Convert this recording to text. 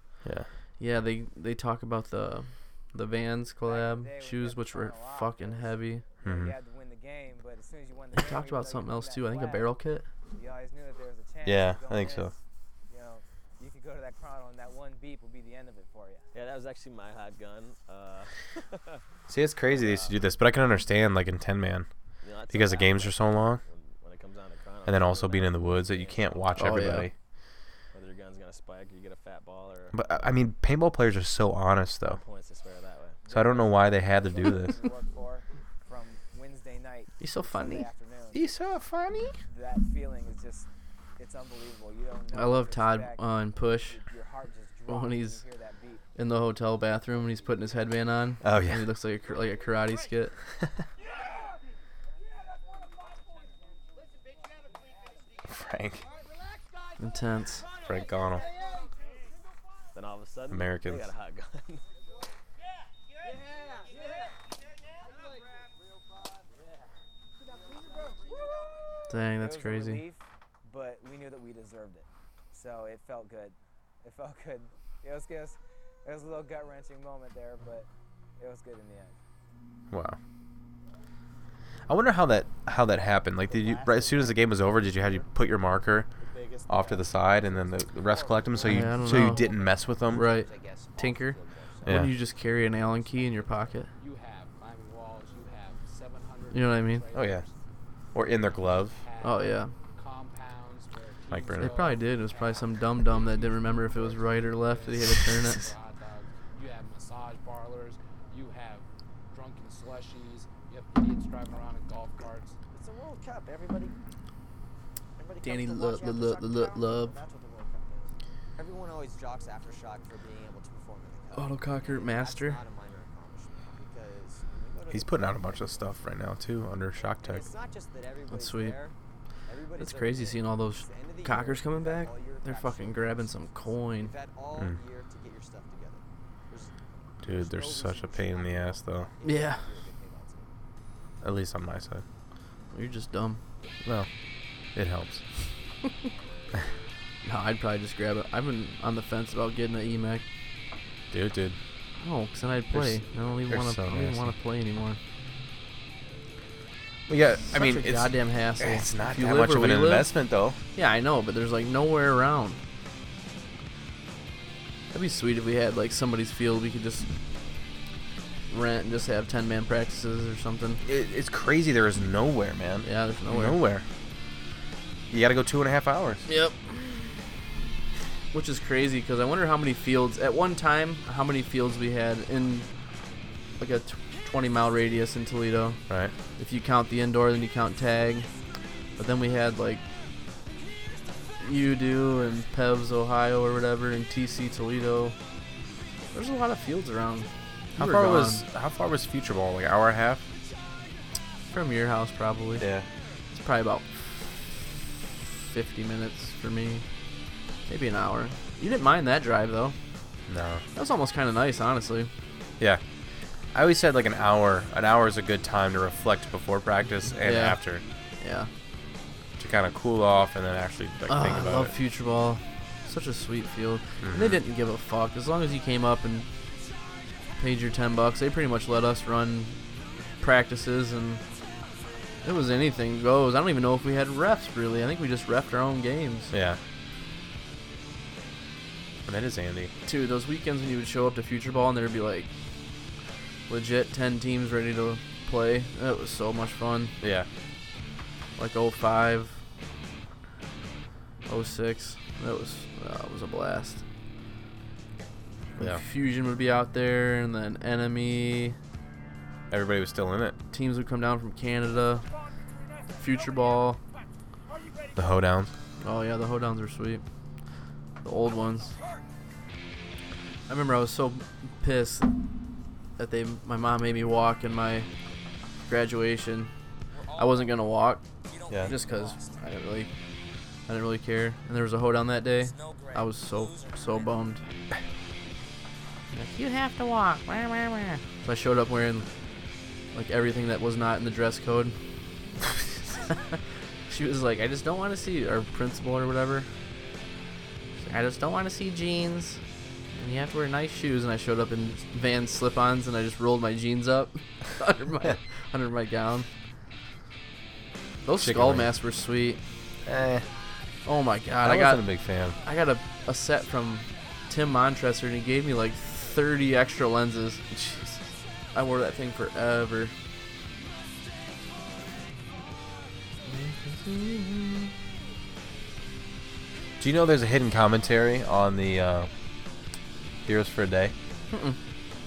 Yeah. Yeah, they they talk about the the Vans collab shoes, which were fucking heavy. hmm They talked about something else too. I think a barrel kit. You always knew that there was a chance. Yeah, you I think so. miss. You know, you could go to that chrono and that one beep would be the end of it for you. Yeah, that was actually my hot gun. Uh, See, it's crazy they used to do this, but I can understand like in Ten Man you know, that's because the what games are happens so long, When, when it comes down to chrono, and then you also know being in the woods that you can't watch Oh, yeah. everybody. Whether your gun's gonna spike or you get a fat ball or But I- I mean, paintball players are so honest though, points to swear that way. so I don't know why they had to do this. You work for from Wednesday night He's so to Sunday funny. afternoon. you so funny. That feeling is just, it's unbelievable. You don't know. I what love to Todd uh, expect. on Push Your- Your heart just drops when when you he's- hear that beep. in the hotel bathroom and he's putting his headband on. Oh And yeah. he looks like a kar- like a karate skit. Frank, Intense. Frank Connell. Then all of a sudden, Americans. they got a hot gun. Dang, It that's was a crazy. relief, but we knew that we deserved it, so it felt good. It felt good. It was, it was, it was a little gut wrenching moment there, but it was good in the end. Wow. I wonder how that how that happened. Like, did you right as soon as the game was over, did you had you put your marker off to the side and then the, the refs collect them so you Yeah, I don't so you know. didn't mess with them? Right. I guess. off Tinker. the field goal, so- Yeah. Wouldn't you just carry an Allen key in your pocket? You have climbing walls. You have 700. You know what I mean? Oh yeah. Or in their glove. Oh yeah. Compounds. where Mike teams Brennan. They go probably did. It was probably some dumb dumb that didn't remember if it was right or left that he had to turn it. for hot dogs. You have massage parlors. You have drunken slushies. You have idiots driving around in golf carts. It's a World Cup. Everybody. everybody comes Danny to lo- watch lo- after lo- soccer lo- now. love. That's what the World Cup Everyone always jocks Aftershock for being able to perform in the cup. Autococker master. That's not a minor accomplishment because He's putting out a bunch of stuff right now too under Shock Tech. It's not just that everybody's sweet. there. everybody's It's crazy seeing all those cockers coming back. They're fucking grabbing some coin. You've had all Mm. year to get your stuff together. There's, Dude, they're such a pain in the ass though. Yeah. At least on my side. You're just dumb. Well, it helps. No, I'd probably just grab it. I've been on the fence about getting an EMAC. Dude, dude. Oh, 'cause then I'd They're play. s- I don't even they're want to. so I don't even nasty. want to play anymore. Well, yeah, I Such mean, a it's, goddamn hassle. it's not If you that live much where of an we live- investment though. Yeah, I know, but there's like nowhere around. That'd be sweet if we had like somebody's field we could just rent and just have ten man practices or something. It, it's crazy. There is nowhere, man. Yeah, there's nowhere. You got to go two and a half hours. Yep. Which is crazy because I wonder how many fields at one time, how many fields we had in like a tw- 20 mile radius in Toledo. Right. If you count the indoor, then you count tag. But then we had like UDU and Pevs, Ohio, or whatever, and TC Toledo. There's a lot of fields around. How You far were was gone. how far was Future Ball? Like hour and a half? from your house? Probably. Yeah. It's probably about 50 minutes for me, maybe an hour. You didn't mind that drive though. No. That was almost kind of nice, honestly. Yeah. I always said like an hour. An hour is a good time to reflect before practice and Yeah. after Yeah. to kind of cool off and then actually like Ah, think I about love it. Future Ball. Such a sweet field. And they Mhm. didn't give a fuck. As long as you came up and paid your 10 bucks, they pretty much let us run practices and it was anything goes. I don't even know if we had refs really. I think we just refed our own games. Yeah. And that is Andy. Dude, those weekends when you would show up to Future Ball and there'd be like legit 10 teams ready to play. That was so much fun. Yeah. Like 05, 06. That was that was a blast. And Yeah. Fusion would be out there, and then enemy Everybody was still in it. teams would come down from Canada. Future Ball. The hoedown. Oh yeah, the hoedowns are sweet. The old ones. I remember I was so pissed that they my mom made me walk in my graduation. I wasn't gonna walk. Yeah. Just cause I didn't really I didn't really care. And there was a hoedown that day. I was so so bummed. You have to walk. So I showed up wearing like everything that was not in the dress code. she was like, I just don't want to see our principal or whatever. She's like, I just don't want to see jeans. And you have to wear nice shoes. And I showed up in van slip ons and I just rolled my jeans up under, my, under my gown. Those Chicken skull wing. masks were sweet. Eh. Oh my god. I, I got wasn't a big fan. I got a, a set from Tim Montresor and he gave me like 30 extra lenses. Jesus. I wore that thing forever. Do you know there's a hidden commentary on the uh, Heroes for a Day? Mm-mm.